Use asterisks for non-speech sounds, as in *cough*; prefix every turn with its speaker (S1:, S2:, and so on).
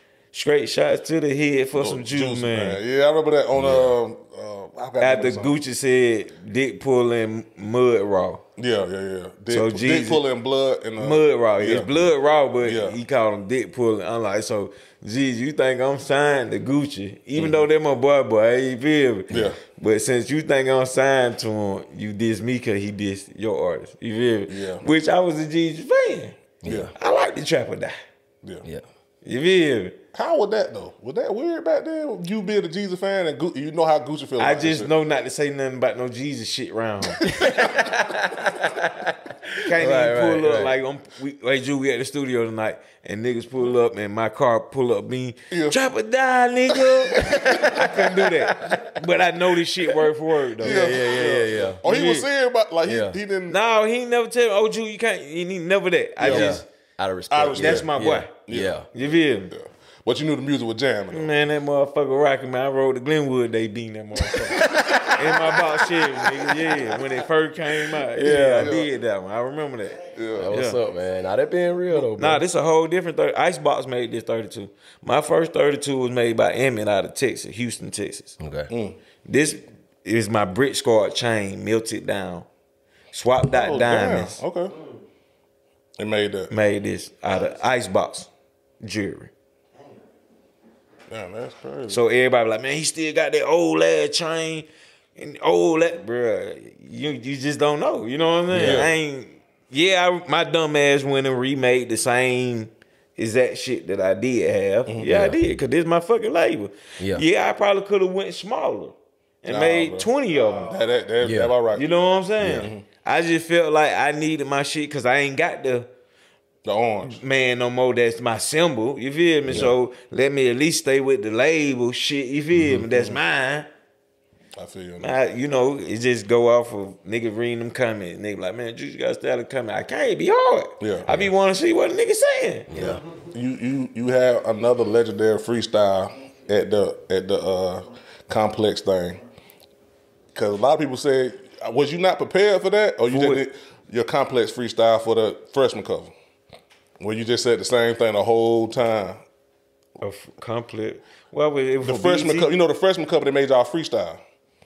S1: Straight shots to the head for some Juice, Man.
S2: Yeah, I remember that on um. Uh, forgot
S1: After
S2: the.
S1: Gucci said Dick pulling mud raw.
S2: Yeah, yeah, yeah. Dick,
S1: So
S2: Dick
S1: Jesus-
S2: pulling blood and uh,
S1: Mud raw.
S2: Yeah.
S1: It's blood raw, but
S2: Yeah.
S1: he called him dick pulling. I'm like, so geez, you think I'm signed to Gucci, even though they're my boy, boy, you feel me?
S2: Mm-hmm. Yeah.
S1: But since you think I'm signed to him, you diss me because he dissed your artist. You feel me?
S2: Yeah.
S1: Which I was a Jeezy fan.
S2: Yeah.
S1: I like the Trap or Die.
S2: Yeah.
S3: Yeah.
S1: You feel me?
S2: How was that though? Was that weird back then? You being a Jeezy fan and Gu- you know how Gucci feel.
S1: I just know not to say nothing about no Jeezy shit around. him. *laughs* Can't
S3: Right,
S1: even pull
S3: right,
S1: up
S3: right.
S1: like I'm. We, like Drew, we at the studio tonight, and niggas pull up, and my car pull up, me
S2: Yeah.
S1: drop a die, nigga. *laughs* I couldn't do that, but I know this shit word for word though.
S2: Yeah,
S3: Yeah, yeah, yeah, yeah.
S2: Oh, he was
S1: Yeah.
S2: saying about like he,
S3: Yeah.
S2: he didn't.
S1: No, he never tell me, oh, Drew, you can't. He never that. I just
S3: Out of respect.
S2: Out of-
S1: that's
S2: Yeah,
S1: my boy.
S3: Yeah.
S1: You feel me?
S2: Yeah. But you knew the music was jamming. though.
S1: Man, that motherfucker rocking, man. I rode the Glenwood, they beat that motherfucker. In my box shit, nigga. Yeah, when it first came out. Yeah, I did that one. I remember that.
S2: Yeah.
S3: What's
S1: Yeah.
S3: up, man? Now that being real though, bro.
S1: Nah, this a whole different 30. Icebox made this 32. My first 32 was made by Emmett out of Texas, Houston, Texas.
S3: okay. Mm.
S1: This is my Brick Squad chain, melted down. Swapped out
S2: Oh, damn.
S1: diamonds.
S2: Okay. It made that.
S1: Made this out of Icebox jewelry.
S2: Damn, that's crazy.
S1: So everybody like, man, he still got that old ass chain and old that, bruh. You you just don't know. You know what I'm saying?
S2: Yeah.
S1: I ain't. Yeah, I, my dumb ass went and remade the same exact shit that I did have. Mm-hmm. Yeah, I did because this is my fucking label.
S3: Yeah.
S1: yeah, I probably could have went smaller and
S2: Nah,
S1: made
S2: bro.
S1: twenty of them.
S2: that, that, that,
S3: Yeah.
S2: that about right.
S1: You know what I'm saying? Mm-hmm. I just felt like I needed my shit because I ain't got the
S2: the orange.
S1: man no more that's my symbol. You feel me? So let me at least stay with the label shit. You feel me? That's mine.
S2: I feel you.
S1: I, you know, it just go off of niggas reading them comments. Nigga like, man, you got start a comment. I can't be hard.
S2: Yeah.
S1: I be want to see what a nigga saying.
S3: Yeah.
S2: You you you have another legendary freestyle at the at the uh, complex thing. Cause a lot of people say, was you not prepared for that, or you
S1: For
S2: did your complex freestyle for the freshman cover, where you just said the same thing the whole time?
S1: A f- complete. Well, it was
S2: The freshman
S1: BET.
S2: you know, the freshman cover they made y'all freestyle.